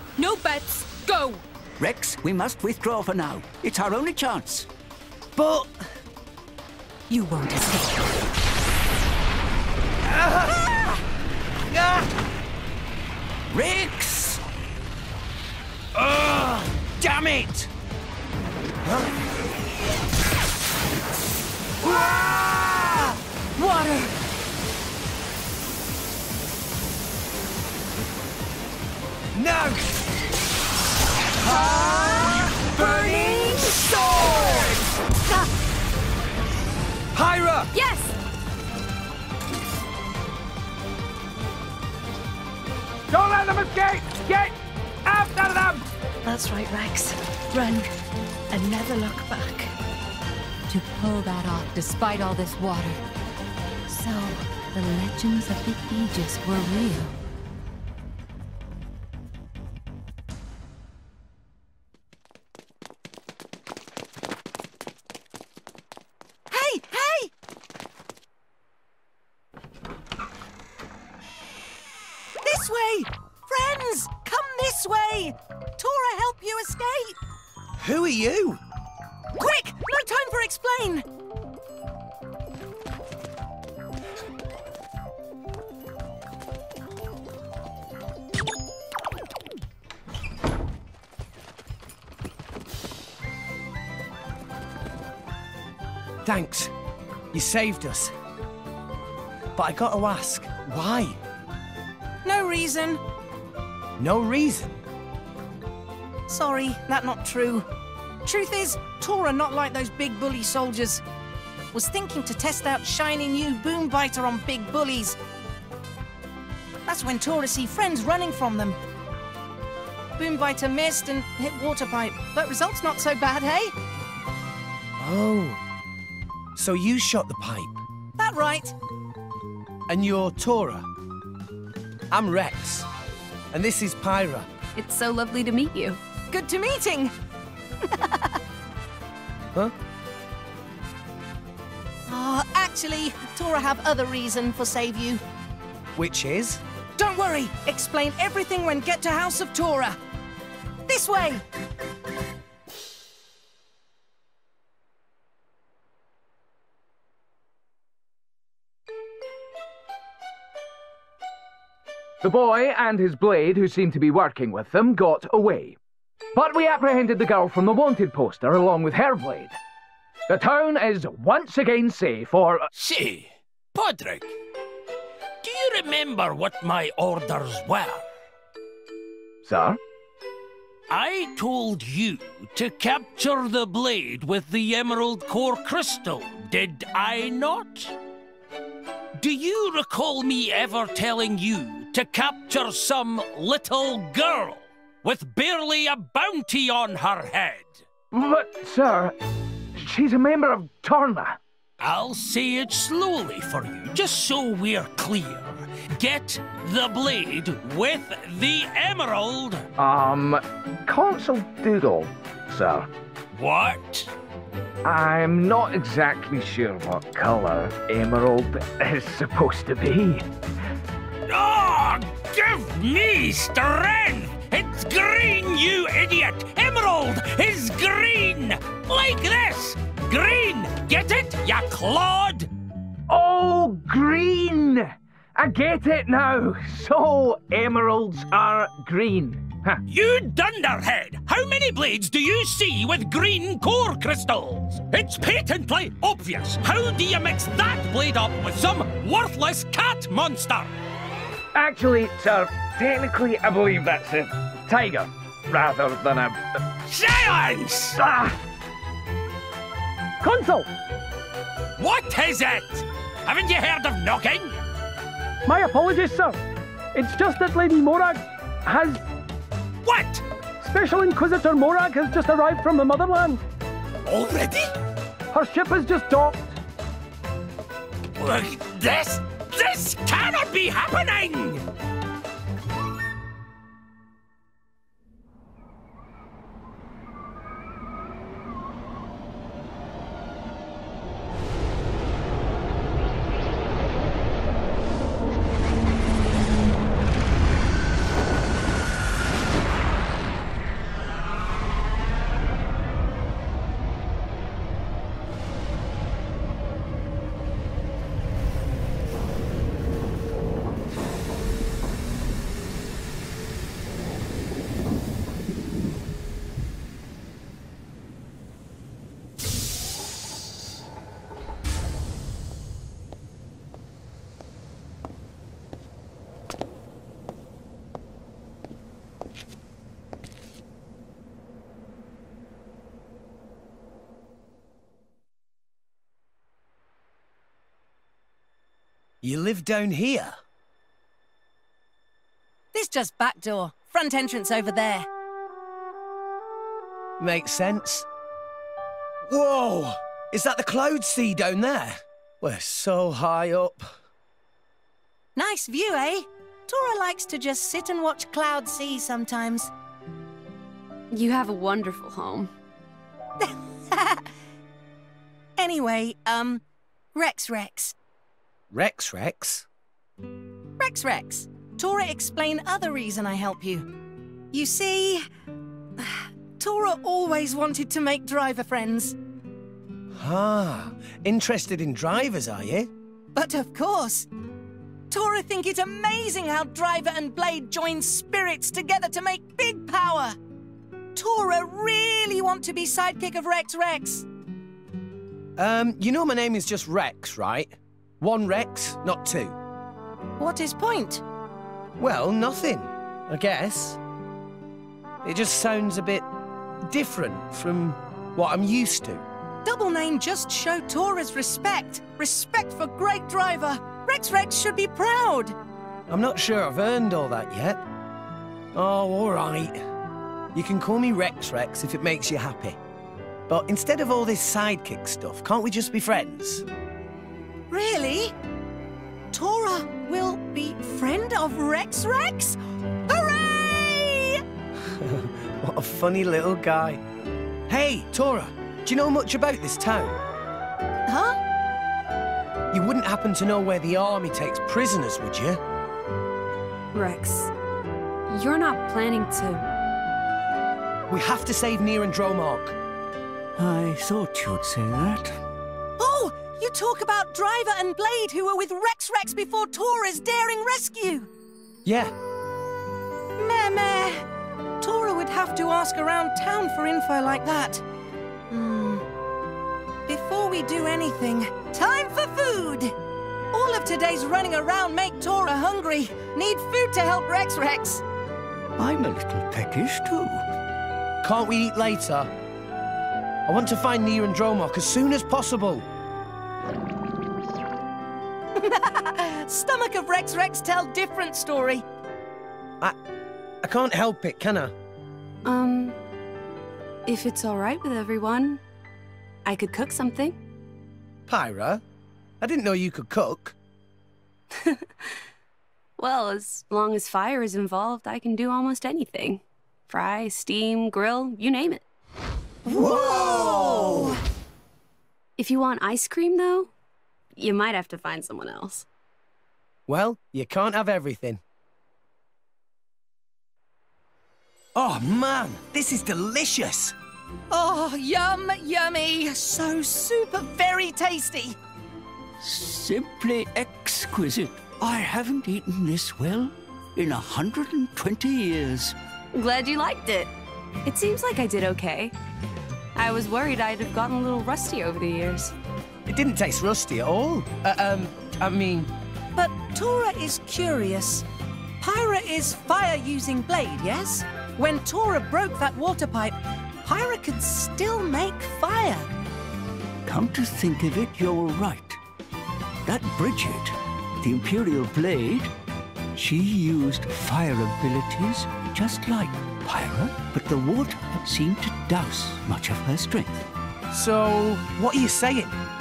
No bets, go! Rex, we must withdraw for now. It's our only chance. but You won't escape. Rex! Ugh, damn it! Ah! Water! No! Don't let them escape! Get after them! That's right, Rex. Run and never look back. To pull that off despite all this water. So, the legends of the Aegis were real. Saved us. But I gotta ask, why? No reason. No reason. Sorry, that not true. Truth is, Tora not like those big bully soldiers. Was thinking to test out shiny new boom biter on big bullies. That's when Tora see friends running from them. Boom biter missed and hit water pipe, but results not so bad, hey? Oh. So you shot the pipe. That right. And you're Tora. I'm Rex. And this is Pyra. It's so lovely to meet you. Good to meeting. Huh? Ah, actually, Tora have other reason for save you. Which is? Don't worry. Explain everything when get to House of Tora. This way. The boy and his blade, who seemed to be working with them, got away. But we apprehended the girl from the wanted poster along with her blade. The town is once again safe for. Uh, Say, Padraig, do you remember what my orders were? Sir? I told you to capture the blade with the Emerald Core Crystal, did I not? Do you recall me ever telling you to capture some little girl with barely a bounty on her head? But, sir, she's a member of Torna. I'll say it slowly for you, just so we're clear. Get the blade with the emerald. Um, Consul Doodle, sir. What? I'm not exactly sure what colour emerald is supposed to be. Oh, give me strength! It's green, you idiot! Emerald is green! Like this! Green! Get it, ya clod? Oh, green! I get it now. So, emeralds are green. Huh. You dunderhead! How many blades do you see with green core crystals? It's patently obvious. How do you mix that blade up with some worthless cat monster? Actually, sir, technically, I believe that's a tiger rather than a. Silence! Ah! Consul! What is it? Haven't you heard of knocking? My apologies, sir. It's just that Lady Morag has. What? Special Inquisitor Morag has just arrived from the motherland. Already? Her ship has just docked. Look, This. This cannot be happening! You live down here? This just back door. Front entrance over there. Makes sense. Whoa! Is that the cloud sea down there? We're so high up. Nice view, eh? Tora likes to just sit and watch cloud sea sometimes. You have a wonderful home. Anyway, um, Rex Rex. Rex Rex? Rex Rex. Tora explain other reason I help you. You see, Tora always wanted to make driver friends. Ah, interested in drivers, are you? But of course, Tora think it amazing how Driver and Blade join spirits together to make big power. Tora really want to be sidekick of Rex Rex. Um, you know my name is just Rex, right? One Rex, not two. What is point? Well, nothing, I guess. It just sounds a bit different from what I'm used to. Double name just show Tora's respect. Respect for great driver. Rex Rex should be proud. I'm not sure I've earned all that yet. Oh, all right. You can call me Rex Rex if it makes you happy. But instead of all this sidekick stuff, can't we just be friends? Really? Tora will be friend of Rex Rex? Hooray! what a funny little guy. Hey, Tora, do you know much about this town? Huh? You wouldn't happen to know where the army takes prisoners, would you? Rex, you're not planning to... We have to save Nia and Dromarch. I thought you'd say that. Oh, you talk about Driver and Blade who were with Rex Rex before Tora's daring rescue. Yeah. Meh meh. Tora would have to ask around town for info like that. Hmm. Before we do anything, time for food! All of today's running around make Tora hungry. Need food to help Rex Rex. I'm a little peckish too. Can't we eat later? I want to find Nia and Dromarch as soon as possible. Stomach of Rex Rex tell different story. I... I can't help it, can I? Um... If it's all right with everyone, I could cook something. Pyra? I didn't know you could cook. Well, as long as fire is involved, I can do almost anything. Fry, steam, grill, you name it. Whoa! If you want ice cream, though, you might have to find someone else. Well, you can't have everything. Oh, man, this is delicious. Oh, yum, yummy. So super very tasty. Simply exquisite. I haven't eaten this well in 120 years. Glad you liked it. It seems like I did okay. I was worried I'd have gotten a little rusty over the years. It didn't taste rusty at all. Uh, um, I mean... But Tora is curious. Pyra is fire-using blade, yes? When Tora broke that water pipe, Pyra could still make fire. Come to think of it, you're right. That Brigid, the Imperial Blade, she used fire abilities just like Pyra, but the water seemed to douse much of her strength. So, what are you saying?